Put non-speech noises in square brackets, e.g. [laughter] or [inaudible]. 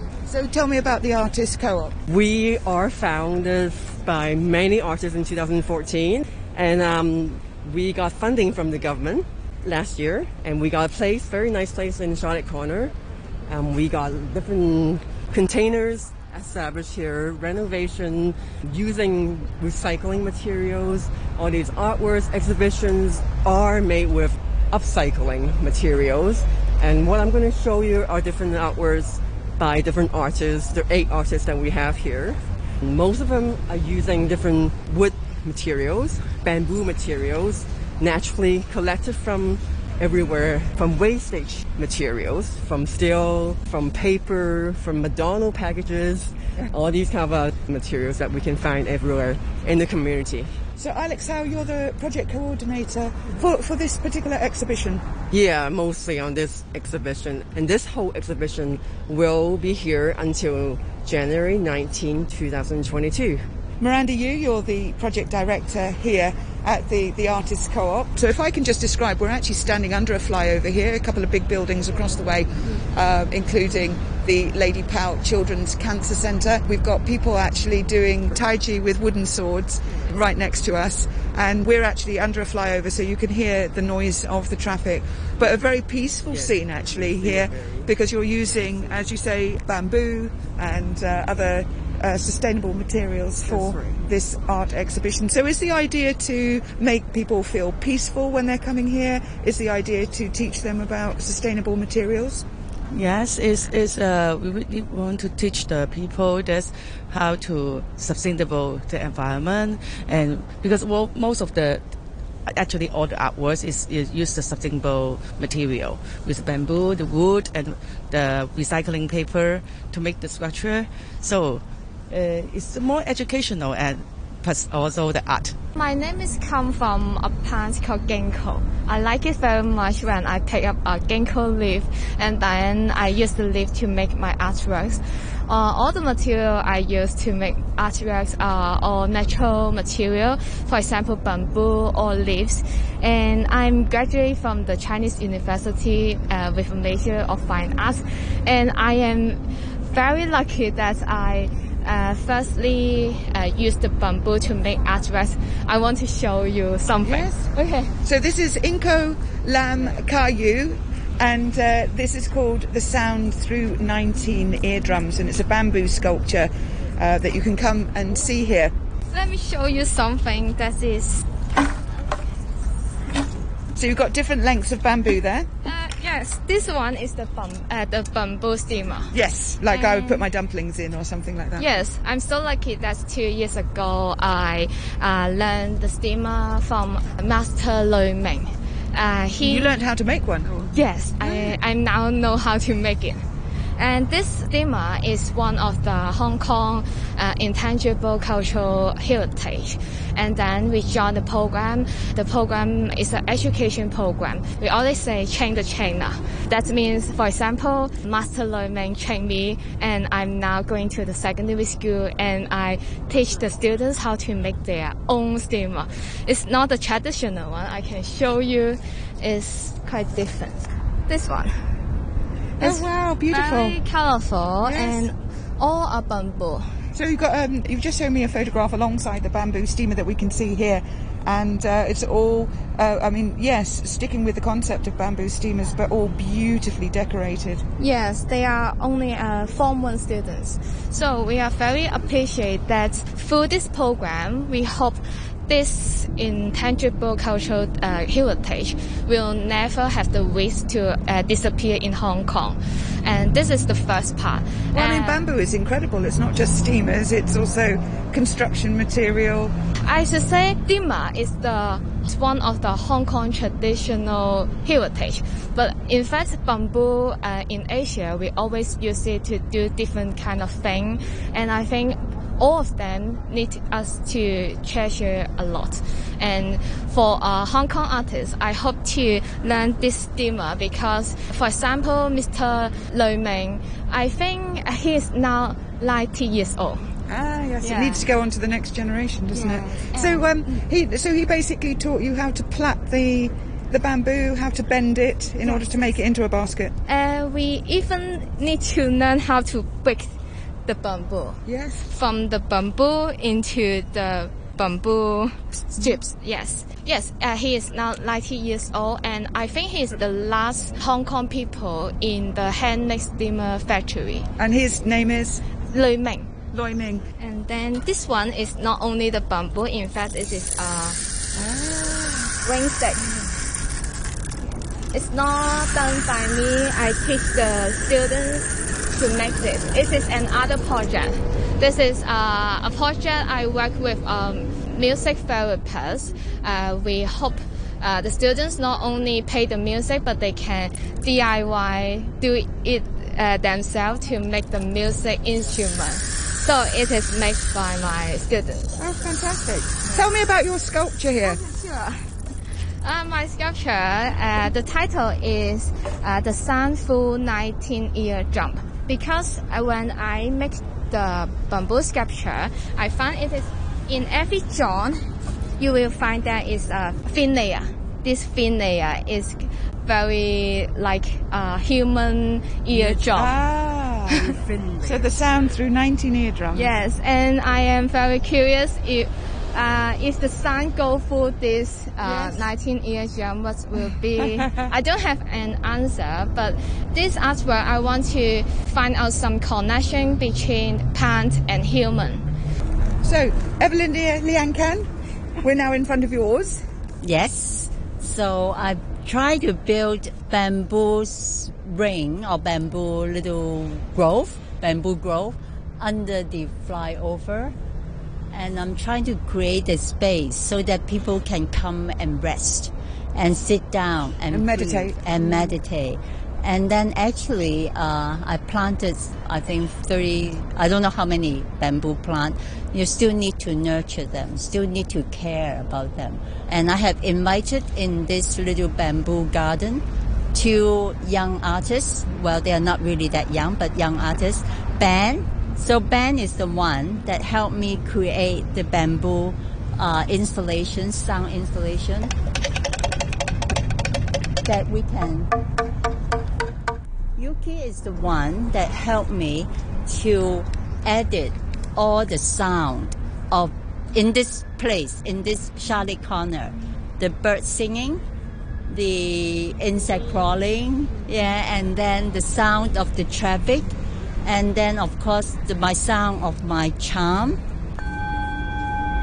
So tell me about the Artist Co-op. We are founded by many artists in 2014 and um, we got funding from the government last year, and we got a place, very nice place in Charlotte Corner. Um, we got different containers established here, renovation, using recycling materials. All these artworks, exhibitions are made with upcycling materials. And what I'm going to show you are different artworks by different artists. There are eight artists that we have here. Most of them are using different wood materials, bamboo materials, naturally collected from everywhere from wastage materials, from steel, from paper, from McDonald packages, all these kind of uh, materials that we can find everywhere in the community. So, Alex, how you're the project coordinator for, for this particular exhibition? Yeah, mostly on this exhibition. And this whole exhibition will be here until January 19, 2022. Miranda Yu, you're the project director here at the, the Artists Co-op. So if I can just describe, we're actually standing under a flyover here, a couple of big buildings across the way, uh, including the Lady Pao Children's Cancer Centre. We've got people actually doing Tai Chi with wooden swords right next to us, and we're actually under a flyover, so you can hear the noise of the traffic. But a very peaceful scene actually here, because you're using, as you say, bamboo and uh, other uh, sustainable materials for right. this art exhibition. So, is the idea to make people feel peaceful when they're coming here? Is the idea to teach them about sustainable materials? Yes, it's, it's, uh, we really want to teach the people this how to sustainable the environment and because well, most of the actually all the artworks is, is use the sustainable material with bamboo, the wood, and the recycling paper to make the structure. So uh, it's more educational and plus also the art. My name is come from a plant called ginkgo. I like it very much when I pick up a ginkgo leaf and then I use the leaf to make my artworks. Uh, all the material I use to make artworks are all natural material, for example, bamboo or leaves. And I'm graduate from the Chinese University uh, with a major of fine arts, and I am very lucky that I uh, firstly, uh, use the bamboo to make artworks. I want to show you something. Yes. Okay. So this is Ginkgo Lam Kayu, and uh, this is called The Sound Through 19 Eardrums, and it's a bamboo sculpture uh, that you can come and see here. Let me show you something that is. So you've got different lengths of bamboo there. [laughs] Yes, this one is the bum, uh, the bamboo steamer. Yes, like I would put my dumplings in or something like that. Yes, I'm so lucky that two years ago I uh, learned the steamer from Master Lui Ming. Uh, he, you learned how to make one? Yes, I, I now know how to make it. And this steamer is one of the Hong Kong uh, intangible cultural heritage. And then we joined the program. The program is an education program. We always say train the trainer. That means, for example, Master Lui Ming trained me, and I'm now going to the secondary school and I teach the students how to make their own steamer. It's not the traditional one. I can show you. It's quite different. This one. Oh wow, beautiful. Very colorful yes. and all are bamboo. So you've got um, you've just shown me a photograph alongside the bamboo steamer that we can see here, and uh, it's all uh, I mean yes, sticking with the concept of bamboo steamers, but all beautifully decorated. Yes, they are only uh, Form 1 students. So we are very appreciate that through this program, we hope this intangible cultural uh, heritage will never have the risk to uh, disappear in Hong Kong. And this is the first part. Well, I mean, bamboo is incredible. It's not just steamers; it's also construction material. I should say Dima is the is one of the Hong Kong traditional heritage. But in fact, bamboo uh, in Asia, we always use it to do different kind of thing. And I think all of them need us to treasure a lot. And for uh, Hong Kong artists, I hope to learn this Dima because, for example, Mr. Lui Ming, I think he is now 90 years old. Ah, yes, Yeah. it needs to go on to the next generation, doesn't Yes. it? So, um, he so he basically taught you how to plait the the bamboo, how to bend it in order to make it into a basket. Uh, we even need to learn how to break the bamboo Yes. from the bamboo into the bamboo strips. Yes, yes. Uh, he is now 90 years old, and I think he is the last Hong Kong people in the handmade steamer factory. And his name is Lui Ming. Loi Ming. And then this one is not only the bamboo. In fact, it is uh, ring stick. It's not done by me. I teach the students to make this. This is another project. This is uh, a project I work with um, music therapists. Uh, we hope uh, the students not only play the music, but they can DIY, do it uh, themselves to make the music instrument. So it is made by my students. Oh, fantastic! Tell me about your sculpture here. Sure. Uh, my sculpture, uh, the title is uh, The Sun Full 19 Year Jump. Because uh, when I make the bamboo sculpture, I find it is in every joint, you will find there is a thin layer. This thin layer is very like a human ear drum. Ah, [laughs] so the sound through 19 eardrums. Yes, and I am very curious if uh, if the sun go through this uh, Yes. 19 years jump, what will be? [laughs] I don't have an answer, but this artwork I want to find out some connection between plant and human. So, Evelyn dear, Liang we're now in front of yours. Yes. So I try to build bamboo ring or bamboo little grove, bamboo grove under the flyover. And I'm trying to create a space so that people can come and rest and sit down and, And meditate. and meditate. And then actually, uh, I planted, I think, 30, I don't know how many bamboo plant. You still need to nurture them, still need to care about them. And I have invited in this little bamboo garden two young artists. Well, they are not really that young, but young artists. Ben. So Ben is the one that helped me create the bamboo uh, installation, sound installation that we can. Yuki is the one that helped me to edit all the sound of in this place, in this Charlotte corner, the bird singing, the insect crawling, yeah, and then the sound of the traffic, and then of course the, my sound of my charm.